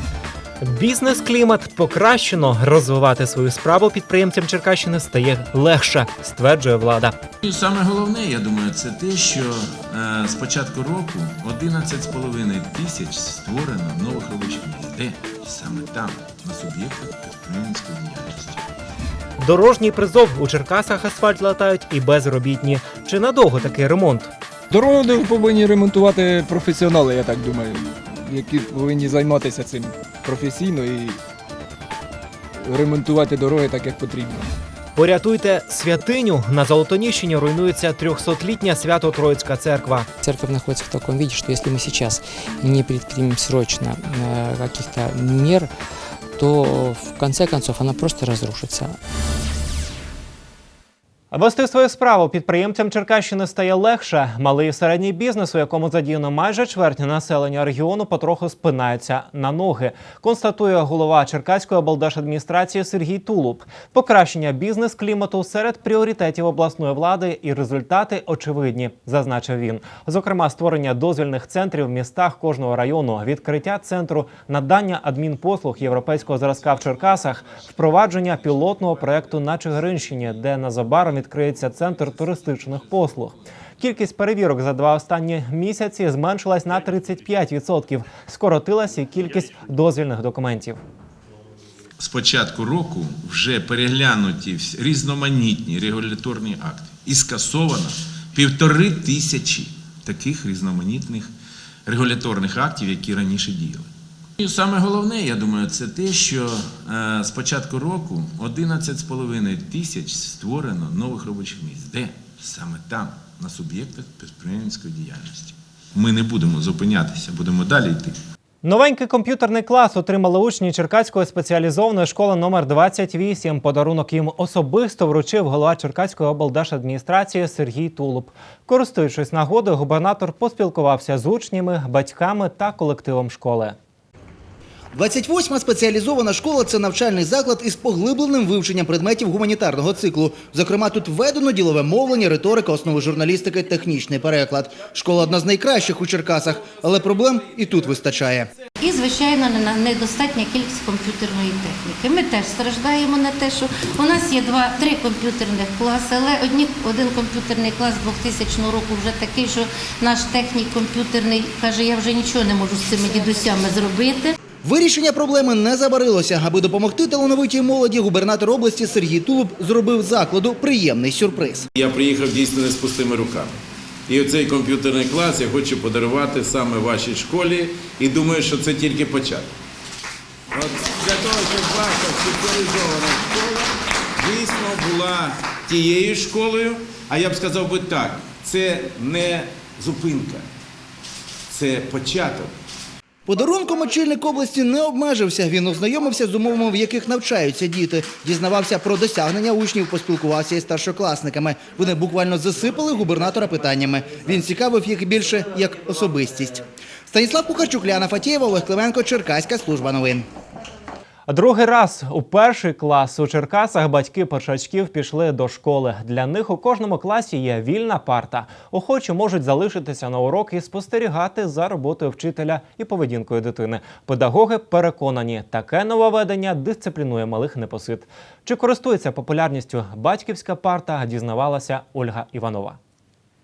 Бізнес-клімат покращено. Розвивати свою справу підприємцям Черкащини стає легше, стверджує влада. Саме головне, я думаю, це те, що е, з початку року 11,5 тисяч створено нових робочих місць. Саме там, на суб'єктах підприємницької діяльності. Дорожній призов у Черкасах асфальт латають і безробітні. Чи надовго такий ремонт? Дороги повинні ремонтувати професіонали, я так думаю, які повинні займатися цим професійно і ремонтувати дороги так, як потрібно. Порятуйте святиню. На Золотоніщині руйнується 300-літня Свято-Троїцька церква. Церковь находится в таком виде, что если мы сейчас не предпримем срочно э, каких-то мер, то в конце концов она просто разрушится. Вести свою справу підприємцям Черкащини стає легше. Малий і середній бізнес, у якому задіяно майже чверть населення регіону, потроху спинається на ноги. Констатує голова Черкаської облдержадміністрації Сергій Тулуб. Покращення бізнес-клімату серед пріоритетів обласної влади і результати очевидні, зазначив він. Зокрема, створення дозвільних центрів в містах кожного району, відкриття центру надання адмінпослуг європейського зразка в Черкасах, впровадження пілотного проекту на Чигиринщині, де незабаром відкриється центр туристичних послуг. Кількість перевірок за два останні місяці зменшилась на 35%. Скоротилась і кількість дозвільних документів. З початку року вже переглянуті різноманітні регуляторні акти і скасовано півтори тисячі таких різноманітних регуляторних актів, які раніше діяли. І саме головне, я думаю, це те, що е, з початку року 11,5 тисяч створено нових робочих місць. Де? Саме там, на суб'єктах підприємницької діяльності. Ми не будемо зупинятися, будемо далі йти. Новенький комп'ютерний клас отримали учні Черкаської спеціалізованої школи номер 28. Подарунок їм особисто вручив голова Черкаської облдержадміністрації Сергій Тулуб. Користуючись нагодою, губернатор поспілкувався з учнями, батьками та колективом школи. 28-ма спеціалізована школа це навчальний заклад із поглибленим вивченням предметів гуманітарного циклу. Зокрема, тут введено ділове мовлення, риторика, основи журналістики, технічний переклад. Школа одна з найкращих у Черкасах, але проблем і тут вистачає. І, звичайно, не- недостатня кількість комп'ютерної техніки. Ми теж страждаємо на те, що у нас є два-три комп'ютерних класи, але одні, один комп'ютерний клас 2000 року вже такий, що наш технік комп'ютерний каже, я вже нічого не можу з цими дідусями зробити. Вирішення проблеми не забарилося. Аби допомогти талановитій молоді, губернатор області Сергій Тулуб зробив закладу приємний сюрприз. Я приїхав дійсно не з пустими руками. І оцей комп'ютерний клас я хочу подарувати саме вашій школі і думаю, що це тільки початок. От для того, щоб ваша спеціалізована школа дійсно була тією школою, а я б сказав би так, це не зупинка, це початок. Подарунком очільник області не обмежився. Він ознайомився з умовами, в яких навчаються діти, дізнавався про досягнення учнів, поспілкувався із старшокласниками. Вони буквально засипали губернатора питаннями. Він цікавив їх більше як особистість. Станіслав Кухарчук, Ляна Фатєєва, Олег Клименко, Черкаська служба новин. Другий раз у перший клас у Черкасах батьки першачків пішли до школи. Для них у кожному класі є вільна парта. Охочі можуть залишитися на урок і спостерігати за роботою вчителя і поведінкою дитини. Педагоги переконані, таке нововведення дисциплінує малих непосид. Чи користується популярністю батьківська парта? Дізнавалася Ольга Іванова.